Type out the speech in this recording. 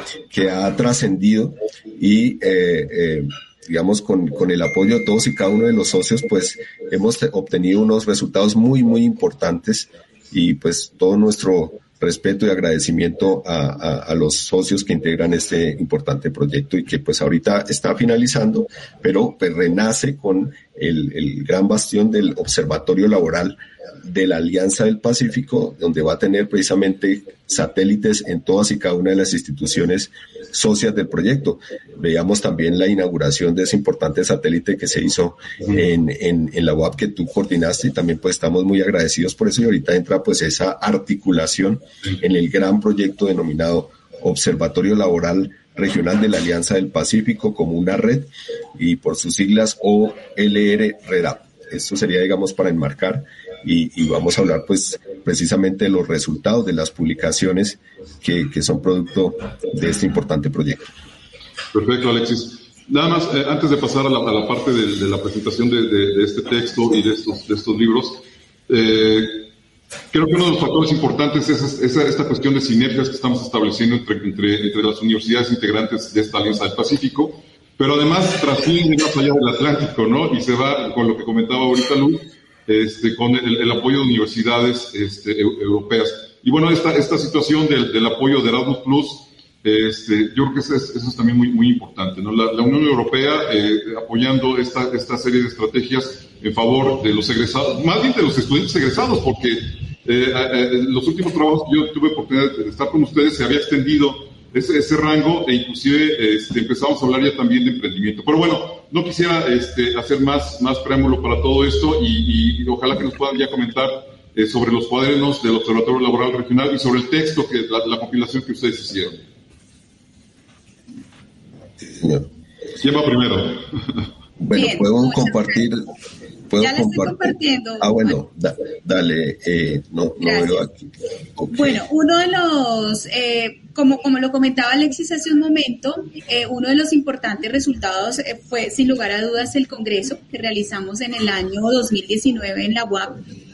que ha trascendido y eh, eh, digamos, con, con, el apoyo de todos y cada uno de los socios, pues hemos obtenido unos resultados muy, muy importantes y pues todo nuestro respeto y agradecimiento a, a, los socios que integran este importante proyecto y que pues ahorita está finalizando, pero pues renace con el, el gran bastión del observatorio laboral de la Alianza del Pacífico, donde va a tener precisamente satélites en todas y cada una de las instituciones socias del proyecto. Veíamos también la inauguración de ese importante satélite que se hizo en, en, la UAP que tú coordinaste y también pues estamos muy agradecidos por eso y ahorita entra pues esa articulación en el gran proyecto denominado Observatorio Laboral Regional de la Alianza del Pacífico como una red y por sus siglas OLR REDAP. Esto sería, digamos, para enmarcar y, vamos a hablar pues precisamente de los resultados de las publicaciones que, son producto de este importante proyecto. Perfecto, Alexis. Nada más, eh, antes de pasar a la, parte de, la presentación de, este texto y de estos, de estos libros, eh, creo que uno de los factores importantes es, esta cuestión de sinergias que estamos estableciendo entre, entre, entre, las universidades integrantes de esta Alianza del Pacífico, pero además trasciende más allá del Atlántico, ¿no? Y se va con lo que comentaba ahorita Lu, este, con el, apoyo de universidades este, europeas. Y bueno, esta, esta situación del, del apoyo de Erasmus Plus, este, yo creo que eso es, también muy, muy importante. ¿no? La, Unión Europea eh, apoyando esta, esta serie de estrategias en favor de los egresados, más bien de los estudiantes egresados, porque eh, eh, los últimos trabajos que yo tuve oportunidad de estar con ustedes se había extendido ese, ese rango e inclusive este, empezamos a hablar ya también de emprendimiento. Pero bueno, no quisiera este, hacer más, más preámbulo para todo esto y, ojalá que nos puedan ya comentar eh, sobre los cuadernos del Observatorio Laboral Regional y sobre el texto, que la, compilación que ustedes hicieron. Sí, señor. ¿Quién va primero? Bueno, puedo compartir ya la estoy compartiendo. Ah, bueno, dale, eh, no, no veo aquí. Bueno, uno de los, eh, como, como lo comentaba Alexis hace un momento, eh, uno de los importantes resultados fue, sin lugar a dudas, el congreso que realizamos en el año 2019 en la UAP.